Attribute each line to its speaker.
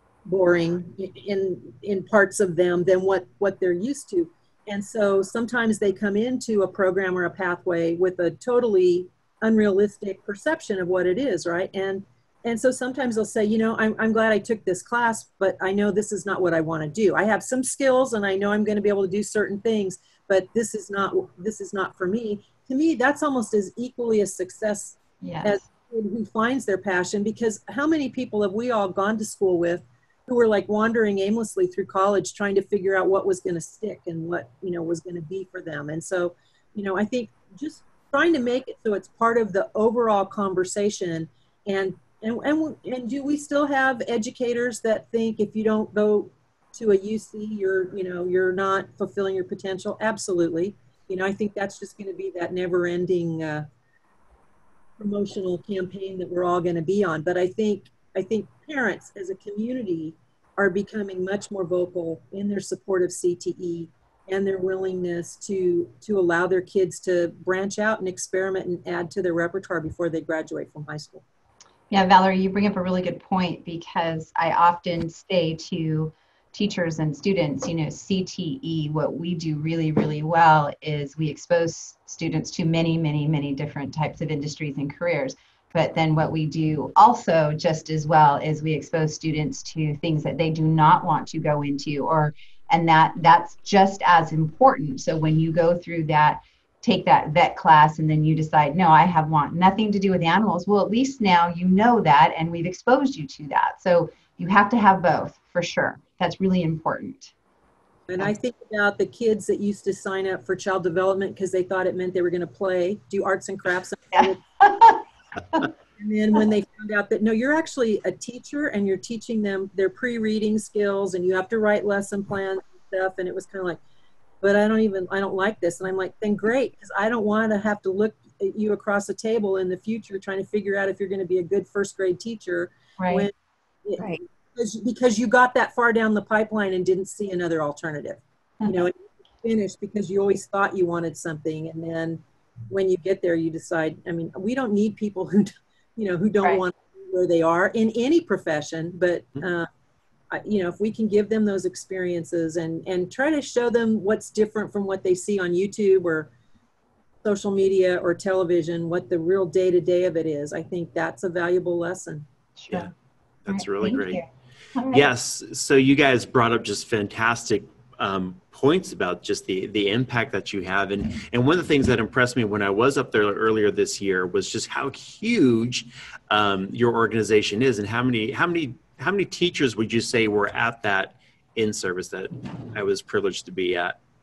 Speaker 1: boring in in parts of them than what what they're used to. And so sometimes they come into a program or a pathway with a totally unrealistic perception of what it is right? And and so sometimes they'll say you know i'm, I'm glad i took this class but i know this is not what i want to do. I have some skills and i know i'm going to be able to do certain things but this is not this is not for me. To me that's almost as equally a success
Speaker 2: Yes.
Speaker 1: as who finds their passion because how many people have we all gone to school with who were like wandering aimlessly through college trying to figure out what was going to stick and what you know was going to be for them? And so you know i think just trying to make it so it's part of the overall conversation and and and, and do we still have educators that think if you don't go to a uc you're you know you're not fulfilling your potential? Absolutely. You know i think that's just going to be that never ending uh, promotional campaign that we're all going to be on. But i think i think parents as a community are becoming much more vocal in their support of cte and their willingness to to allow their kids to branch out and experiment and add to their repertoire before they graduate from high school
Speaker 2: Yeah, Valerie, you bring up a really good point because I often say to teachers and students, you know, CTE, what we do really, really well is we expose students to many, many, many different types of industries and careers. But then what we do also just as well is we expose students to things that they do not want to go into or and that that's just as important. So when you go through that take that vet class and then you decide no i have want nothing to do with animals well at least now you know that and we've exposed you to that so you have to have both for sure that's really important
Speaker 1: And I think about the kids that used to sign up for child development because they thought it meant they were going to play, do arts and crafts.
Speaker 2: Yeah.
Speaker 1: and then when they found out that no, you're actually a teacher and you're teaching them their pre-reading skills and you have to write lesson plans and stuff. And it was kind of like, but I don't even, I don't like this. And I'm like, then great, because I don't want to have to look at you across the table in the future trying to figure out if you're going to be a good first grade teacher
Speaker 2: right
Speaker 1: when
Speaker 3: Right.
Speaker 1: because, because you got that far down the pipeline and didn't see another alternative. You know, and you finished because you always thought you wanted something, and then when you get there, you decide. I mean, we don't need people who, you know, who don't
Speaker 2: Right.
Speaker 1: want to be where they are in any profession, but. Uh, I- you know, if we can give them those experiences and and try to show them what's different from what they see on YouTube or social media or television, what the real day to day of it is, I think that's a valuable lesson.
Speaker 2: sure
Speaker 4: Yeah, that's
Speaker 2: All right,
Speaker 4: really
Speaker 2: thank
Speaker 4: great.
Speaker 2: you.
Speaker 4: Yes. So you guys brought up just fantastic um, points about just the the impact that you have, and and one of the things that impressed me when I was up there earlier this year was just how huge um, your organization is, and how many how many how many teachers would you say were at that in service that I was privileged to be at?